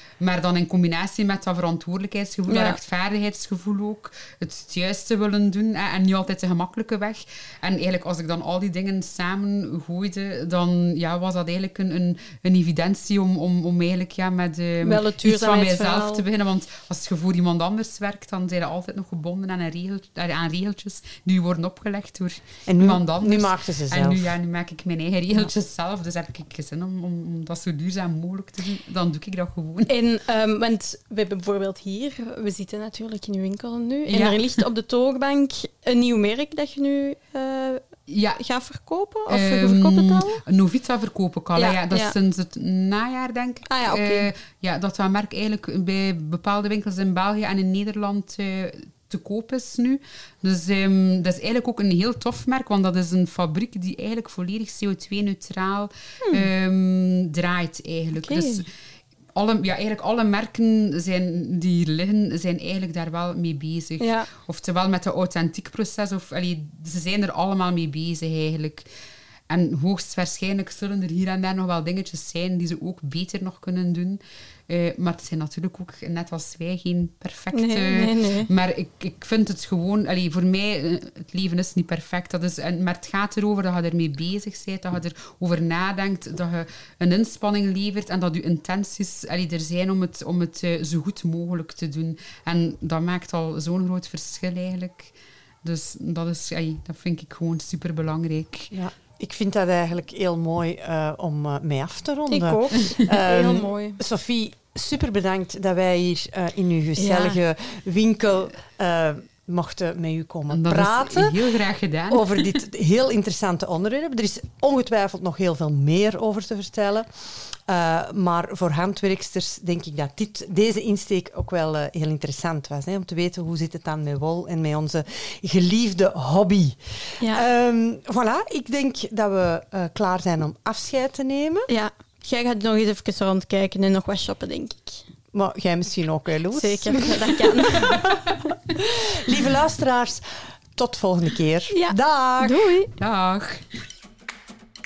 Maar dan in combinatie met dat verantwoordelijkheidsgevoel, Ja. dat rechtvaardigheidsgevoel ook, het juiste willen doen hè, en niet altijd de gemakkelijke weg. En eigenlijk als ik dan al die dingen samen gooide, dan ja, was dat eigenlijk een, een, een evidentie om, om, om eigenlijk ja, met eh, iets van mijzelf te beginnen. Want als je voor iemand anders werkt, dan zijn je altijd nog gebonden aan, een regel, aan regeltjes die je worden opgelegd door En nu, iemand anders. nu maakte ze zelf. En nu, ja, nu maak ik mijn eigen regeltjes zelf, dus heb ik zin om, om, om dat zo duurzaam mogelijk te doen. Dan doe ik dat gewoon. En, ehm, want we hebben bijvoorbeeld hier, we zitten natuurlijk in uw winkel nu, en Ja. er ligt op de toogbank een nieuw merk dat je nu eh, Ja, gaat verkopen? Of je Ehm, verkoopt het al? Novita verkoop ik al. Ja, dat is sinds het najaar, denk ik. Ah ja. Eh, ja, dat dat merk eigenlijk bij bepaalde winkels in België en in Nederland eh, te koop is nu. Dus ehm, dat is eigenlijk ook een heel tof merk, want dat is een fabriek die eigenlijk volledig CO2-neutraal ehm, draait eigenlijk. Hmm. Dus alle, ja, eigenlijk alle merken zijn, die hier liggen, zijn eigenlijk daar wel mee bezig. Ja. Oftewel met het authentiek proces. Of, allee, ze zijn er allemaal mee bezig eigenlijk. En hoogstwaarschijnlijk zullen er hier en daar nog wel dingetjes zijn die ze ook beter nog kunnen doen. Eh, maar het zijn natuurlijk ook, net als wij, geen perfecte... Nee, nee, nee. Maar ik, ik vind het gewoon... Allee, voor mij, eh, het leven is niet perfect. Dat is, en, maar het gaat erover dat je ermee bezig bent, dat je erover nadenkt, dat je een inspanning levert en dat je intenties allee, er zijn om het, om het eh, zo goed mogelijk te doen. En dat maakt al zo'n groot verschil eigenlijk. Dus dat, is, dat vind ik gewoon super belangrijk. Ja. Ik vind dat eigenlijk heel mooi uh, om uh, mee af te ronden. Ik ook. Um, heel mooi. Sophie, super bedankt dat wij hier uh, in uw gezellige ja. winkel mochten met u komen dat praten. heel graag gedaan. Over dit heel interessante onderwerp. Er is ongetwijfeld nog heel veel meer over te vertellen. Uh, maar voor handwerksters denk ik dat dit, deze insteek ook wel uh, heel interessant was. Hè, om te weten hoe zit het dan met wol en met onze geliefde hobby. Ja. Um, voilà, ik denk dat we uh, klaar zijn om afscheid te nemen. Ja, jij gaat nog eens even rondkijken en nog wat shoppen, denk ik. Maar jij misschien ook, hè, Loes? Zeker, dat kan. Lieve luisteraars, tot volgende keer. Ja. Dag. Doei. Dag.